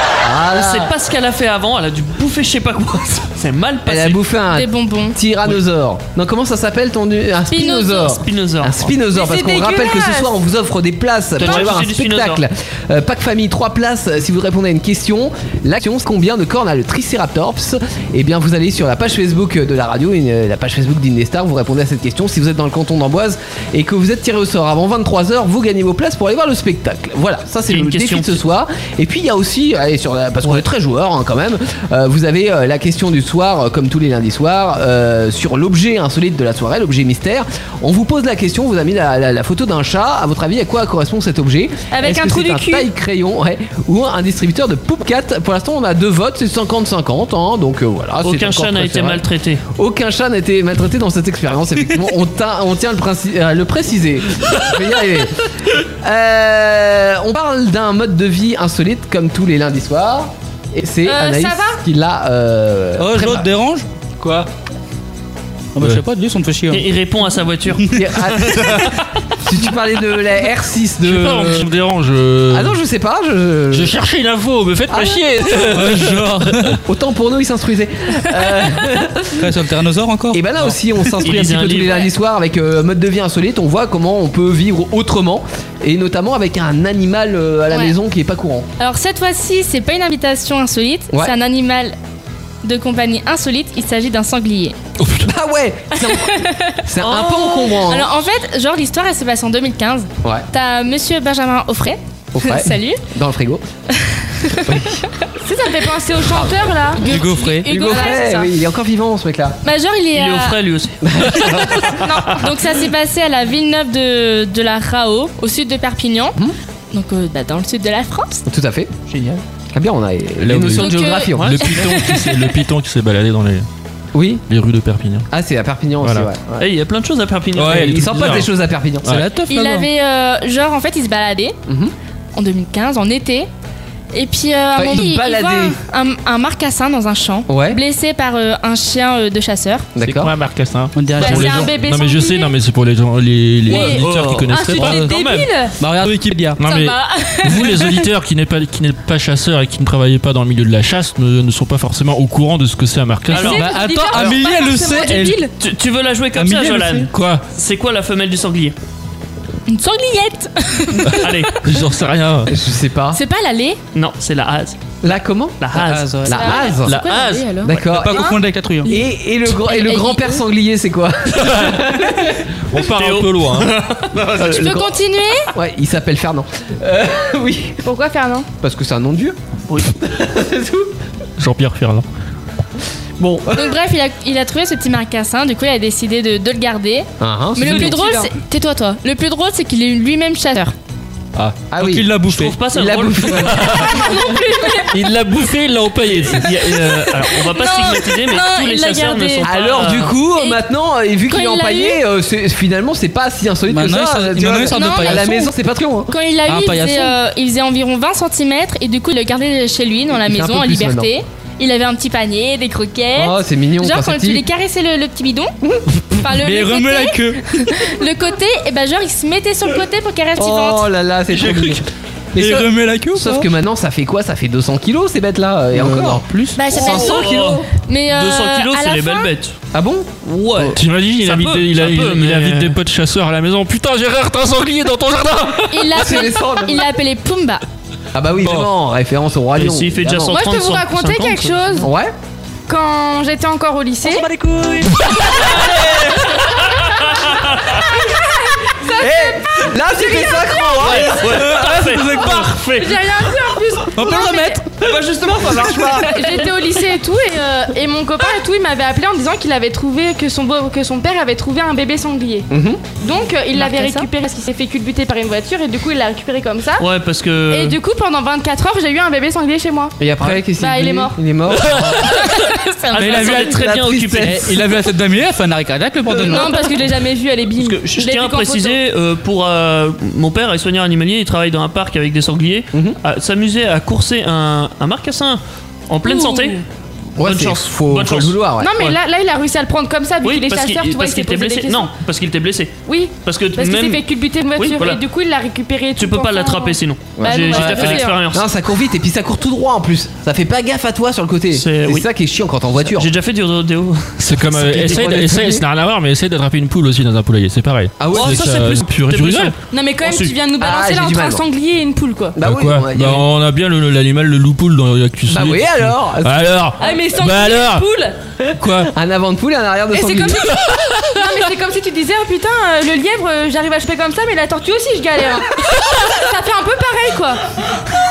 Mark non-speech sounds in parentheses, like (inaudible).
Ah On là. sait pas ce qu'elle a fait avant, elle a dû bouffer je sais pas quoi. (laughs) C'est mal Elle passé. a bouffé un Des bonbons. tyrannosaure. Non, comment ça s'appelle ton nu- un spinosaure Spinosaure. un spinosaure, Mais parce c'est qu'on rappelle que ce dégueulasse. soir on vous offre des places pour T'as aller déjà voir un mangé du spinosaure spectacle. Euh, pack famille, 3 places euh, si vous répondez à une question. L'action, c'est combien de cornes a le Triceratops Et bien vous allez sur la page Facebook de la radio, une- euh, la page Facebook d'Indestar, vous répondez à cette question. Si vous êtes dans le canton d'Amboise et que vous êtes tiré au sort avant 23h, vous gagnez vos places pour aller voir le spectacle. Voilà, ça c'est Il y a le une défi question de ce soir. Et puis il y a aussi, allez, sur la- parce qu'on est très joueur hein, quand même, euh, vous avez euh, la question du soir, euh, comme tous les lundis soirs, euh, sur l'objet insolite de la soirée, l'objet mystère. On vous pose la question, on vous a mis la, la- la photo d'un chat. À votre avis, à quoi correspond cet objet Avec Est-ce un que trou c'est du un cul. taille crayon ouais, ou un distributeur de Poupcat Pour l'instant, on a deux votes, c'est 50-50. hein, donc euh, voilà. c'est Aucun encore chat n'a été préférable. maltraité. Aucun chat n'a été maltraité dans cette expérience, effectivement. on, tient- on tient le, princi- euh, le préciser. Je vais y arriver. Euh, on parle d'un mode de vie insolite, comme tous les lundis soirs. Et c'est Euh, Anaïs ça va qui l'a. euh, Oh, préparé. Joe, te dérange Quoi Non, bah, je sais pas, lui, on me fait chier. Et il répond à sa voiture. Et- ah, (laughs) si tu parlais de la R6 Je sais de. pas, on me dérange. euh, Ah non, je sais pas. je- Je cherchais une info, me faites Ah pas ouais. chier. Genre. (laughs) Autant pour nous, il s'instruisait. Après, sur le tyrannosaure encore Et ben là aussi, on s'instruit Il un petit lisait peu un tous les livre. lundis soirs avec euh, mode de vie insolite. On voit comment on peut vivre autrement, et notamment avec un animal euh, à la Ouais. maison qui est pas courant. Alors cette fois-ci, c'est pas une invitation insolite, Ouais. c'est un animal de compagnie insolite, il s'agit d'un sanglier. Ah ouais, c'est un- c'est un, peu encombrant. hein. Alors en fait, genre l'histoire elle se passe en 2015. ouais, (laughs) T'as monsieur Benjamin Offray. Offray. Salut. dans le frigo. Tu sais, ça me fait penser au chanteur là. Hugo Frey. Hugo Frey, Frey, c'est ça. oui, il est encore vivant ce mec-là. Bah, genre, il est. Il est euh, au frais lui aussi. (laughs) Donc ça s'est passé à la ville neuve de, de la Rao, au sud de Perpignan. Donc euh, bah, dans le sud de la France. Tout à fait. Génial. Ah bien, on a les où notions de Donc, géographie. euh, on- Le python qui s'est- le python qui s'est baladé dans les, Oui. les rues de Perpignan. Ah, c'est à Perpignan Voilà. aussi, ouais. Eh, Il y a plein de choses à Perpignan. Ouais, Il trucs sent pas bizarres. des choses à Perpignan. C'est la Il avait euh, genre en fait il se baladait Mhm. en 2015 en été. Et puis euh, à un Enfin, moment il il, il baladait. voit un, un- un marcassin dans un champ, Ouais. blessé par euh, un chien euh, de chasseur. D'accord. un marcassin On dirait Bah, un c'est les un gens. bébé Ah, Non mais je sais, non mais c'est pour les gens, les, les Mais- auditeurs qui connaissent Insulte pas. les quand même. débiles Bah regarde Wikipédia. Non Ça mais va. vous les auditeurs qui n'êtes pas qui n'êtes pas chasseurs et qui ne travaillez pas dans le milieu de la chasse ne, ne sont pas forcément au courant de ce que c'est un marquage. (laughs) Alors, C'est bah, des attends, Amélie, débiles, pas elle le forcément sait, elle- débiles. Tu, tu veux la jouer comme Un ça, million Jolan aussi. Quoi C'est quoi la femelle du sanglier Une sangliette (laughs) Allez, (laughs) J'en sais rien. Je sais pas. C'est pas la lait non, c'est la hase. Là, comment La hase. ouais. La hase. La Quoi, la hase. lait, alors D'accord. Pas confondre avec la truie. hein. Et, et le, grand- et le Elle- grand-père elle- sanglier, c'est quoi On part Théo. un peu loin. (laughs) hein. Euh, Tu peux continuer Ouais, il s'appelle Fernand. Euh, oui, Pourquoi Fernand parce que c'est un nom de vieux. (laughs) Jean-Pierre Ferland. Bon. Donc bref, il a, il a trouvé ce petit marcassin, du coup il a décidé de, de le garder. Ah, hein, Mais le c'est plus mignon. drôle, c'est... Tais-toi toi. Le plus drôle, c'est qu'il est lui-même chasseur. Ah Donc oui. il l'a Je bouffé. trouve pas ça Il l'a (laughs) drôle. bouffé. Il l'a bouffé, il l'a empaillé. alors, on va pas Non, stigmatiser, mais non, tous les il l'a chasseurs ne gardé. sont pas. euh, Alors du coup, Et- maintenant, et vu Quand qu'il il est l'a empaillé, euh, c'est- finalement, c'est pas si insolite que Maintenant, il ça. sort- tu maintenant, vois. il sort de Non, mais- à paillasson. la maison, c'est pas très loin. Quand il l'a Ah, eu, il paillasson. faisait, euh, il faisait environ 20 cm et du coup il le gardait chez lui dans la Il fait un maison peu en plus hein. liberté. Il avait un petit panier, des croquettes. Oh, c'est mignon. genre quand quand c'est tu lui petit. caressais le, le petit (laughs) bidon, enfin le, Mais le remets la côté, queue. le côté, et bah genre il se mettait sur le côté pour qu'elle reste Oh vivante. là là, c'est trop J'ai cru mignon. que- Mais Et sauf- remets la queue ou Sauf pas que maintenant, ça fait quoi Ça fait 200 kilos ces bêtes-là Et Euh, encore plus. Bah ça fait 500 longtemps. kilos Mais euh, 200 kilos, à c'est la les fin, belles bêtes. Ah bon Ouais. T'imagines, il, Ça invite peut, des- il, a- ça il- peut, il mais- invite des potes chasseurs à la maison. Putain, Gérard, t'as un sanglier dans ton jardin (laughs) il l'a C'est appelé- récent, même. il l'a appelé Pumba. Ah bah oui, Bon. vraiment, référence au roi Oh. Et lion. s'il fait déjà évidemment. Moi, je peux 130, vous raconter 150, quelque chose. Ouais Quand j'étais encore au lycée, Eh, Là, c'était synchro hein. (laughs) Parfait. Parfait. j'ai rien dit en plus. On peut le remettre. Ah Bah justement, ça marche pas J'étais au lycée et tout, et, euh, et mon copain et tout, il m'avait appelé en disant qu'il avait trouvé que son beau- que son père avait trouvé un bébé sanglier. Mhm. Donc euh, il l'avait Marcassin. récupéré parce qu'il s'est fait culbuter par une voiture et du coup il l'a récupéré comme ça. Ouais, parce que. Et du coup pendant 24 heures j'ai eu un bébé sanglier chez moi. Et après, qu'est-ce qu'il Bah, il est dit mort. Il est (laughs) mort. Ah, Mais il a ça vu va la- être très la bien tristesse. occupé. Eh, Il a vu la tête d'Amélie, elle a fait un arrêt cardiaque le bordel. Non parce que je l'ai jamais vu, elle est bim. Euh, Parce que je, l'ai tiens vu à qu'en préciser, euh, pour euh, mon père est soignant animalier, il travaille dans un parc avec des sangliers, Mhm. à s'amuser à courser un, un marcassin en pleine Ouh. santé. Ouais, Bonne c'est- chance. Faut, Bonne faut le chance. vouloir, ouais. Non mais Ouais. là, là il a réussi à le prendre comme ça vu Oui, qu'il est parce qu'il chasseur, tu vois, il parce s'est qu'il était posé des blessé. questions. Non, parce qu'il était blessé. Oui, Parce que parce qu'il s'est même fait culbuter une voiture voilà. et du coup il l'a récupéré. tu tout peux pas enfant. l'attraper sinon. Bah J'ai non, j'ai bah déjà bien fait sûr. l'expérience. Non, ça court vite et puis ça court tout droit en plus. Ça fait pas gaffe à toi sur le côté. C'est C'est- oui. ça qui est chiant quand t'es en voiture. J'ai déjà fait du rodéo. C'est comme. C'est euh, qu'il essaye, décolle de- le essaye- sanglier. ça n'a rien à voir, mais essaye d'attraper une poule aussi dans un poulailler. C'est pareil. Euh, Ah ouais, Oh, c'est- ça, c'est plus- purée, t'es tu plus rigoles Non mais quand même Ensuite. tu viens de nous Ah, balancer j'ai là du entre mal, un moi. sanglier et une poule quoi. Bah Bah oui, quoi on a- il y Bah, avait- on a bien le- l'animal, le loupoule dans la cuisine. Bah oui, alors Hein Alors Ah mais sanglier Bah et alors poule Quoi Un avant de poule et un arrière de Et c'est sanglier. comme si tu... Non, mais c'est comme si (laughs) tu disais oh putain euh, le lièvre euh, j'arrive à choper comme ça mais la tortue aussi je galère. (laughs) ça fait un peu pareil quoi.